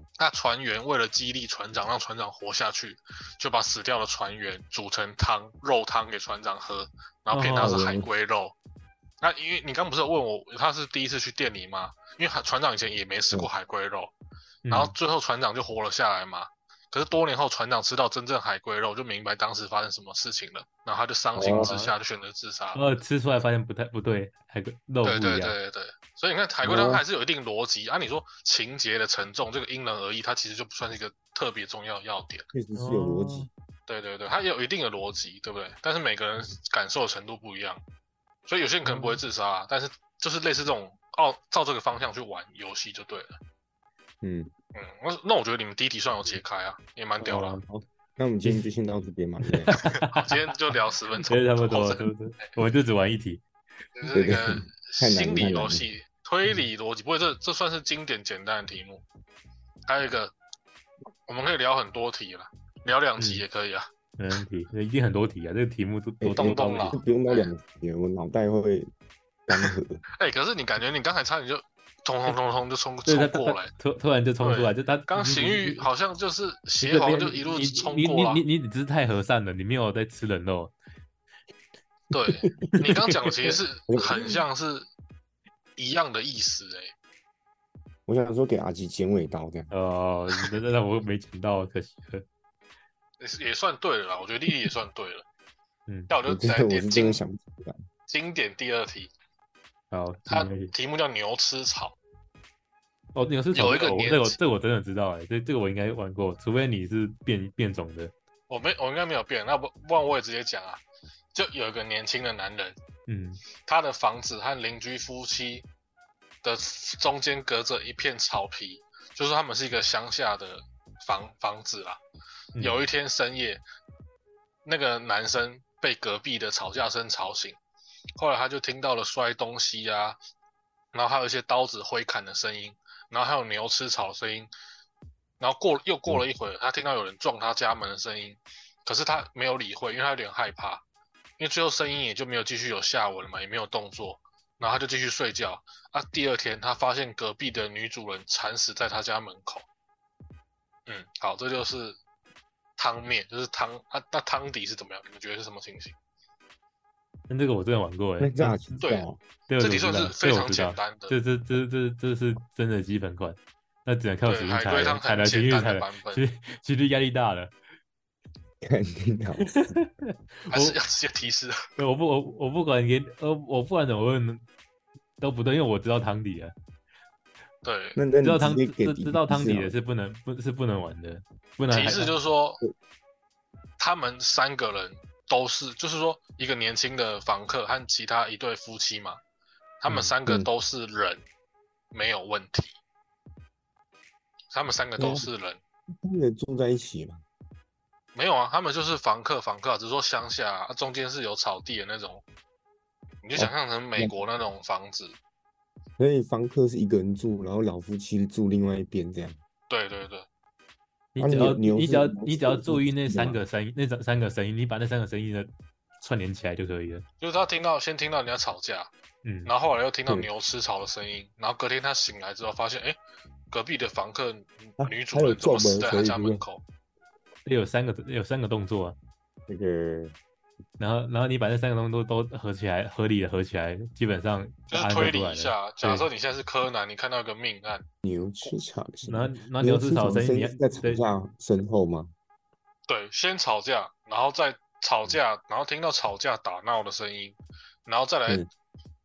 那船员为了激励船长，让船长活下去，就把死掉的船员煮成汤，肉汤给船长喝，然后骗他是哦海龟肉。那因为你刚不是有问我他是第一次去店里吗？因为海船长以前也没吃过海龟肉，然后嗯最后船长就活了下来嘛。可是多年后，船长吃到真正海龟肉，就明白当时发生什么事情了，然后他就伤心之下就选择自杀。呃吃出来发现不太不对，海龟肉不对对一对样。对对，所以你看海龟汤哦还是有一定逻辑、啊。你说情节的沉重，这个因人而异，它其实就不算是一个特别重要的要点。确实是有逻辑。哦对对对，它也有一定的逻辑，对不对？但是每个人感受的程度不一样，所以有些人可能不会自杀、啊，但是就是类似这种哦，照这个方向去玩游戏就对了。嗯，嗯，那那我觉得你们第一题算有解开啊，也蛮屌哦了。好，那我们今天就先到这边嘛。对 不对好，今天就聊十分其钟，实差不多好了，这对不对？我们就只玩一题。这是一个太难了心太理难游了戏，推理逻辑，不过这这算是经典简单的题目。还有一个，我们可以聊很多题了，聊两集嗯也可以啊。没问题，一定很多题啊，这个题目都哎都动都动啦了。就不用到两题了，我脑袋会干涸。哎、可是你感觉你刚才差点就冲冲冲冲就冲 对，他冲他过来他，突突然就冲出来，就他刚你邢你玉你好像就是你邪这皇边就一路你冲你过了啊你。你你你只是太和善了，你没有在吃人肉。对 你刚讲的其实是很像是一样的意思哎、我想说给阿吉剪尾刀这样，哦，那那那我没抢到，可惜了。也也算对了啦，我觉得丽丽也算对了。嗯那我我就真再的我点是真经的想不起来。经典第二题，好，它没关系题目叫牛吃草。哦，牛是有一个我年这个我纪这个我真的知道哎，这这个我应该玩过，除非你是变变种的。我没，我应该没有变，那不不然我也直接讲啊。就有一个年轻的男人，嗯，他的房子和邻居夫妻的中间隔着一片草皮，就是他们是一个乡下的房房子啦。嗯有一天深夜，那个男生被隔壁的吵架声吵醒，后来他就听到了摔东西啊，然后还有一些刀子挥砍的声音，然后还有牛吃草的声音，然后过又过了一会儿，他听到有人撞他家门的声音，可是他没有理会，因为他有点害怕，因为最后声音也就没有继续有下文了嘛，也没有动作，然后他就继续睡觉。啊，第二天他发现隔壁的女主人惨死在他家门口。嗯，好，这就是汤面，就是汤啊，那汤底是怎么样？你们觉得是什么情形？那这个我真的玩过哎那，这阿吉知对道哦，这个这我题知算是道非这个常我知简道，单的，这这这这这是真的基本款，那只能靠对，实力海踩龟汤了，踩很了情简绪单踩的了，版本，其其实压力大了。 肯定哦好。还是我要直接提示？对，我不我我不管给呃，我不管怎么问都不对，因为我知道汤底啊， 对，那那知道汤你直知接给知道汤底好的了是不能不是不能玩的，不能提还示就是说，他们三个人都是，就是说一个年轻的房客和其他一对夫妻嘛，他们嗯三个嗯都是人，没有问题。他们三个都嗯是人，他们住在一起嘛？没有啊，他们就是房客，房客啊只是说乡下啊，啊中间是有草地的那种，你就想象成美嗯国那种房子。所以房客是一个人住，然后老夫妻住另外一边这样。对对对，你啊只牛要牛你只是要牛啊你是只要有注分意那歧的三嘛个声音，那三三个声音，你把那三个声音的串联起来就可以了。就是他听到先听到人家吵架，嗯，然后后来又听到对牛吃草的声音，然后隔天他醒来之后发现，哎，隔壁的房客女啊女主还有人怎么撞门死在的他声家音门对口？有三个有三个动作啊，那个然后然后你把那三个动作都合起来，合理的合起来，基本上就答是案推理就出来一了。下，假对设你现在是柯南，你看到一个命案，牛吃草的声然后音，然后牛吃草的声音，声你音要是在吵对架身后吗？对，先吵架，然后再吵架，然后听到吵架打闹的声音，然后再来嗯